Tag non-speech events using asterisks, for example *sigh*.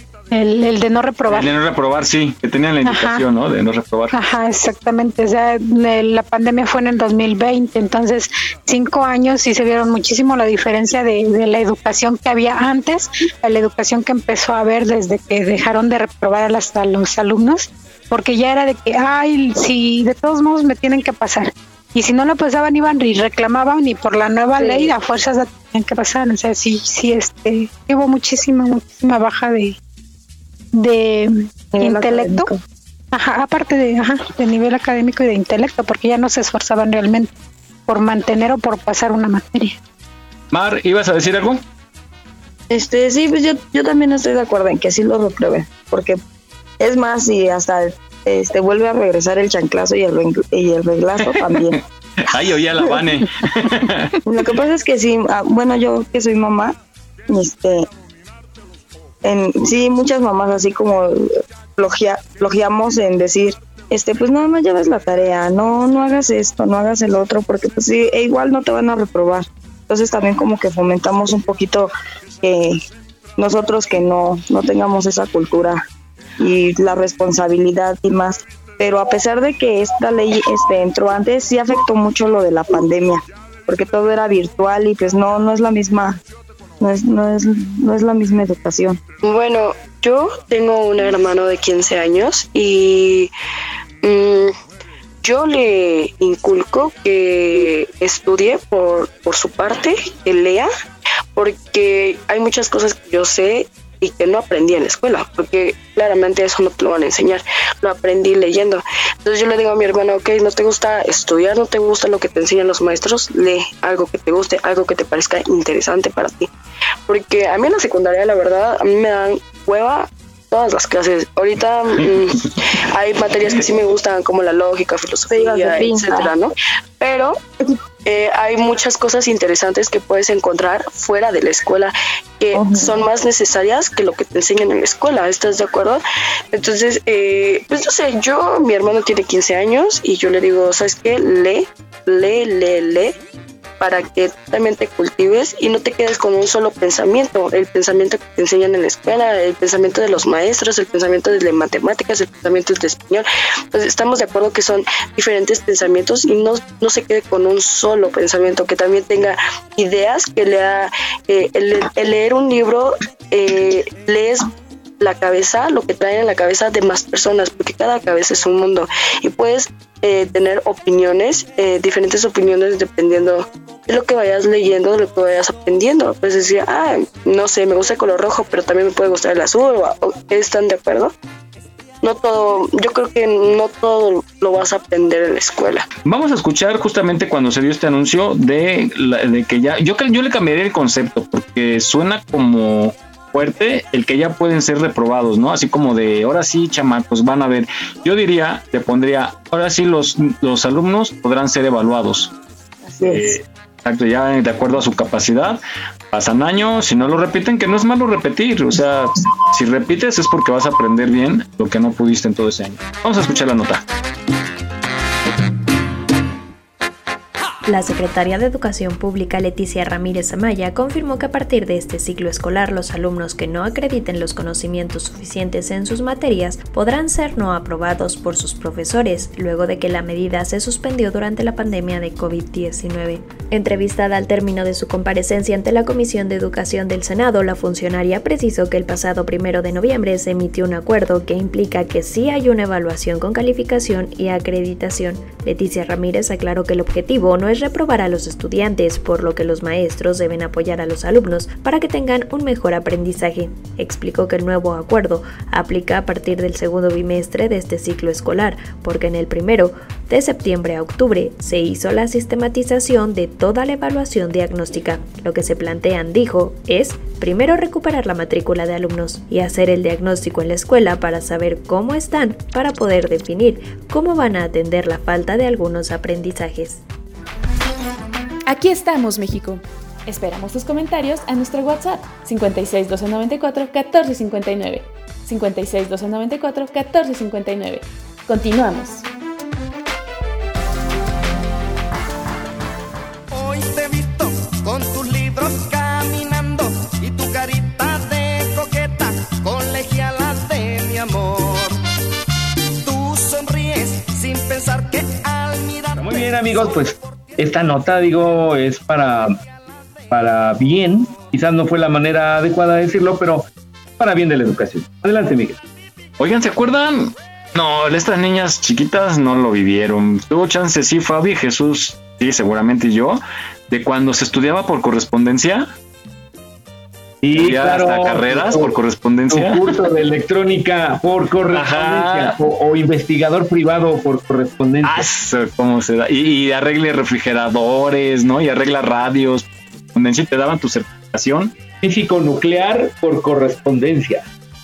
El, el de no reprobar. De no reprobar, sí, que tenían la Ajá. indicación, ¿no? De no reprobar. Ajá, exactamente. O sea, la pandemia fue en el 2020, entonces cinco años y se vieron muchísimo la diferencia de, de la educación que había antes a la educación que empezó a haber desde que dejaron de reprobar a, las- a los alumnos, porque ya era de que, ay, si de todos modos me tienen que pasar. y si no lo pasaban iban y reclamaban y por la nueva Sí. ley a fuerzas la tenían que pasar, o sea, sí, sí, este, hubo muchísima, muchísima baja de, de intelecto, académico. ajá, aparte de, ajá, de nivel académico y de intelecto, porque ya no se esforzaban realmente por mantener o por pasar una materia. Mar, ¿ibas a decir algo? Este, sí, pues yo, yo también estoy de acuerdo en que sí lo repruebe, porque es más, si hasta este vuelve a regresar el chanclazo y el, y el reglazo *laughs* también. Ay, oye, la Vane. *laughs* Lo que pasa es que sí, ah, bueno, yo que soy mamá, este, en, sí, muchas mamás así como flogia, flojeamos en decir, este, pues nada más lleves la tarea, no, no hagas esto, no hagas el otro, porque pues sí, e igual no te van a reprobar. Entonces también como que fomentamos un poquito que nosotros que no, no tengamos esa cultura y la responsabilidad y más. Pero a pesar de que esta ley este, entró antes, sí afectó mucho lo de la pandemia, porque todo era virtual y pues no, no es la misma, no es, no es, no es la misma educación. Bueno, yo tengo un hermano de 15 años y mm, yo le inculco que estudie por, por su parte, que lea, porque hay muchas cosas que yo sé y que no aprendí en la escuela, porque claramente eso no te lo van a enseñar, lo aprendí leyendo. Entonces yo le digo a mi hermano, ok, no te gusta estudiar, no te gusta lo que te enseñan los maestros, lee algo que te guste, algo que te parezca interesante para ti. Porque a mí en la secundaria, la verdad, a mí me dan hueva todas las clases. Ahorita mm, *laughs* hay materias que sí me gustan, como la lógica, filosofía, pinza. etcétera, ¿no? Pero eh, hay muchas cosas interesantes que puedes encontrar fuera de la escuela que son más necesarias que lo que te enseñan en la escuela. ¿Estás de acuerdo? Entonces, eh, pues no sé, yo, mi hermano tiene 15 años y yo le digo, ¿sabes qué? Lee, lee, lee, lee para que también te cultives y no te quedes con un solo pensamiento, el pensamiento que te enseñan en la escuela, el pensamiento de los maestros, el pensamiento de matemáticas, el pensamiento de español. Entonces estamos de acuerdo que son diferentes pensamientos y no, no se quede con un solo pensamiento, que también tenga ideas, que lea, eh, el, el leer un libro, eh, lees la cabeza, lo que trae en la cabeza de más personas, porque cada cabeza es un mundo y puedes eh, tener opiniones, eh, diferentes opiniones dependiendo de lo que vayas leyendo, de lo que vayas aprendiendo. Puedes decir, ah, no sé, me gusta el color rojo, pero también me puede gustar el azul. o- ¿Están de acuerdo? No todo, yo creo que no todo lo vas a aprender en la escuela. Vamos a escuchar justamente cuando se dio este anuncio de, la- de que ya, yo, yo le cambiaría el concepto porque suena como fuerte el que ya pueden ser reprobados, ¿no? Así como de, ahora sí, chamacos, van a ver. Yo diría, le pondría, ahora sí los, los alumnos podrán ser evaluados. Eh, exacto, ya de acuerdo a su capacidad. Pasan años, si no lo repiten, que no es malo repetir. O sea, si repites es porque vas a aprender bien lo que no pudiste en todo ese año. Vamos a escuchar la nota. La secretaria de Educación Pública Leticia Ramírez Amaya confirmó que a partir de este ciclo escolar los alumnos que no acrediten los conocimientos suficientes en sus materias podrán ser no aprobados por sus profesores luego de que la medida se suspendió durante la pandemia de COVID-19. Entrevistada al término de su comparecencia ante la Comisión de Educación del Senado, la funcionaria precisó que el pasado primero de noviembre se emitió un acuerdo que implica que sí hay una evaluación con calificación y acreditación. Leticia Ramírez aclaró que el objetivo no es reprobar a los estudiantes, por lo que los maestros deben apoyar a los alumnos para que tengan un mejor aprendizaje. Explicó que el nuevo acuerdo aplica a partir del segundo bimestre de este ciclo escolar, porque en el primero, de septiembre a octubre, se hizo la sistematización de toda la evaluación diagnóstica. Lo que se plantean, dijo, es primero recuperar la matrícula de alumnos y hacer el diagnóstico en la escuela para saber cómo están, para poder definir cómo van a atender la falta de algunos aprendizajes. Aquí estamos, México. Esperamos tus comentarios a nuestro WhatsApp 56 294 1459. 56 294 1459. Continuamos. Hoy te he visto con tus libros caminando y tu carita de coqueta colegialas de mi amor. Tú sonríes sin pensar que al mirar Muy bien, amigos, pues esta nota, digo, es para, para bien. Quizás no fue la manera adecuada de decirlo, pero para bien de la educación. Adelante, Miguel. Oigan, ¿se acuerdan No, estas niñas chiquitas no lo vivieron. Tuvo chance, sí, Fabi, Jesús, sí, seguramente yo, de cuando se estudiaba por correspondencia. Y claro, hasta carreras por correspondencia. tu curso de electrónica por correspondencia o, o investigador privado por correspondencia. Ah, eso, ¿Cómo se da? Y, y arregle refrigeradores, ¿no? Y arregla radios. por correspondencia, y te daban tu certificación. Físico nuclear por correspondencia.